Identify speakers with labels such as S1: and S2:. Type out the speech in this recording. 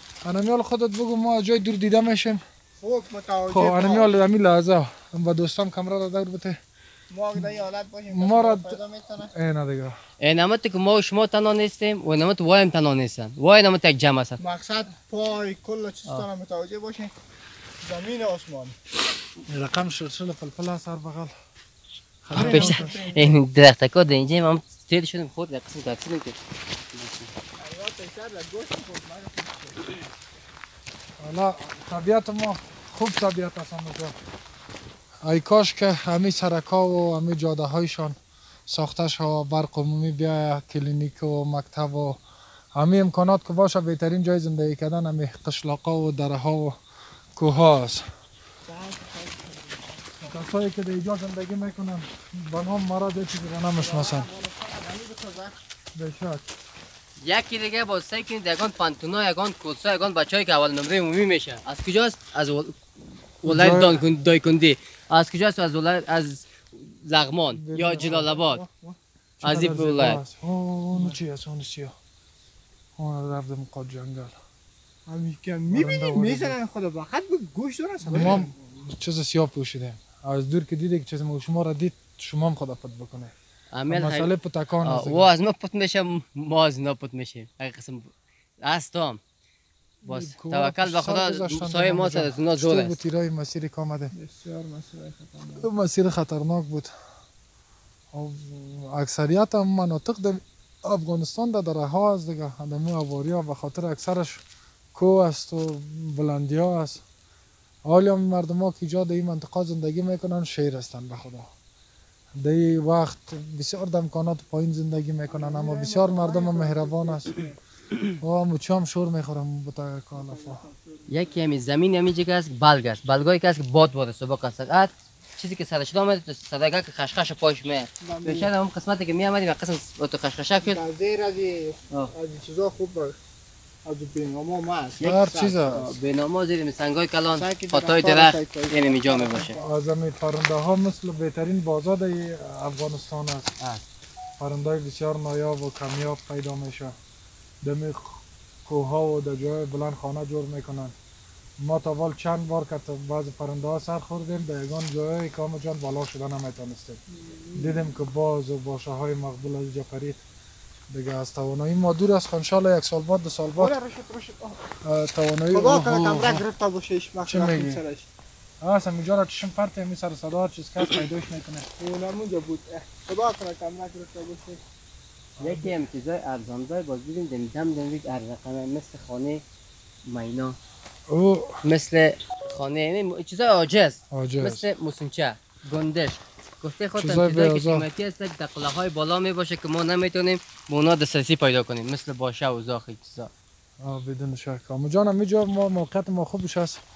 S1: انمیال خودت بگو ما جای دور دیده میشیم
S2: خوب متوجه
S1: خب انمیال همی لحظه. با دوستان کمره را دور بته
S2: ما اگه حالت باشیم
S1: ما را
S2: پیدا می‌تونه
S1: اینا دیگه.
S3: ای نمت که ما و شما تنها نیستیم و نمت وایم تنها نیستن. وای نمت یک جمع هستن.
S2: مقصد پای کل چیزتان متوجه باشین. زمین آسمان.
S1: رقم شلشل فلفل هست هر بغل.
S3: این درخت ها در اینجا ما تیر شدیم. خود در قسم تاکسی که
S2: حیوات بیشتر در گوشت خود
S1: حالا طبیعت ما خوب طبیعت است ای کاش که همین سرکا و همین جاده هایشان ساخته شو برق عمومی بیا کلینیک و مکتب و همین امکانات که باشه بهترین جای زندگی کردن همین قشلاقا و دره ها و کوه ها است. کسایی که در زندگی می‌کنن به نام مرا رو نمی‌شناسن بشک
S3: یکی دیگه با سعی کنید یگان پانتونا یگان کلسا یگان بچه‌ای که اول نمره عمومی میشه. از کجاست؟ از ول- ولایت
S1: جای-
S3: دان- دایکندی. از کجاست؟ از ولایت از لغمان یا جلال آباد از این ولایت.
S1: اونو چی است اونو سیاه اون رفتم قاد جنگل.
S2: همین که می‌بینی؟ می‌زنن خدا فقط به گوش دارن
S1: ما چیز سیاه پوشیدیم. از دور که دیده که چیز ما شما را دید شما هم خدا پت بکنه.
S3: عمل
S1: مسئله پتکان
S3: او از ما پت میشه ما از اینا پت میشیم اگه قسم هستم باز توکل به خدا سایه ما از اونا زور است
S1: تیرای مسیری که آمده؟
S2: بسیار خطرناک.
S1: مسیر خطرناک بود. و اکثریت هم مناطق در افغانستان در دره ها است دیگه. دمو اواری ها به خاطر اکثرش کوه است و بلندی ها است حالی هم مردم ها که اینجا در این منطقه زندگی می‌کنن شیر هستن به خدا. در این وقت بسیار در امکانات پایین زندگی می‌کنن اما بسیار مردم هم مهربان است. و مچی هم شور می‌خورم بتا کالفا
S3: یکی همین زمین همین جگه است بلگ است. بلگایی که است باد باد سبک است. ات چیزی که سرش آمد صدقه که خشخش پاش میاد. بیشتر اون قسمتی که می آمدیم قسم تو خشخش شد.
S2: در زیر از. از چیزا خوب بر- از بیناما ما هست
S1: هر چیز است.
S3: به نامو زیر سنگای کلان خطای
S2: درخت،
S3: یعنی میجا می باشه.
S1: از همین پرنده ها مثل بهترین بازار در افغانستان است.
S3: است.
S1: پرنده های بسیار نایاب و کمیاب پیدا میشه دمی کوه ها و در جای بلند خانه جور می‌کنن ما تا وال چند بار که بعض پرنده ها سر خوردیم در یگان جای کام جان بالا شده نمی‌تونستیم دیدیم که باز و باشه های مقبول از اینجا پرید دیگه از توانایی ما دور است. انشالله یک سال بعد دو سال بعد. اه، توانایی
S2: خدا کنه کمره. گرفته باشش
S1: چی
S2: مقصد
S1: میگی؟
S2: سرش.
S1: اصلا اینجا را چشم پرت می سر صدا چیز کس پیداش می‌کنه.
S2: اون همونجا بود. خدا کنه کمره گرفته باشش
S3: یکی هم چیزای ارزانده باز دیدیم دم دم دم یک ارزقه مثل خانه مینا.
S1: او.
S3: مثل خانه یعنی چیزای عاجز. مثل موسونچه گندش. گفته خودم
S1: چیزای
S3: چیزایی که. قیمتی است که در قله های بالا می باشه که ما نمی‌تونیم به اونا دسترسی پیدا کنیم مثل باشه و زاخی چیزا.
S1: آه بدون شک. اما جانم اینجا ما موقعیت ما خوبش است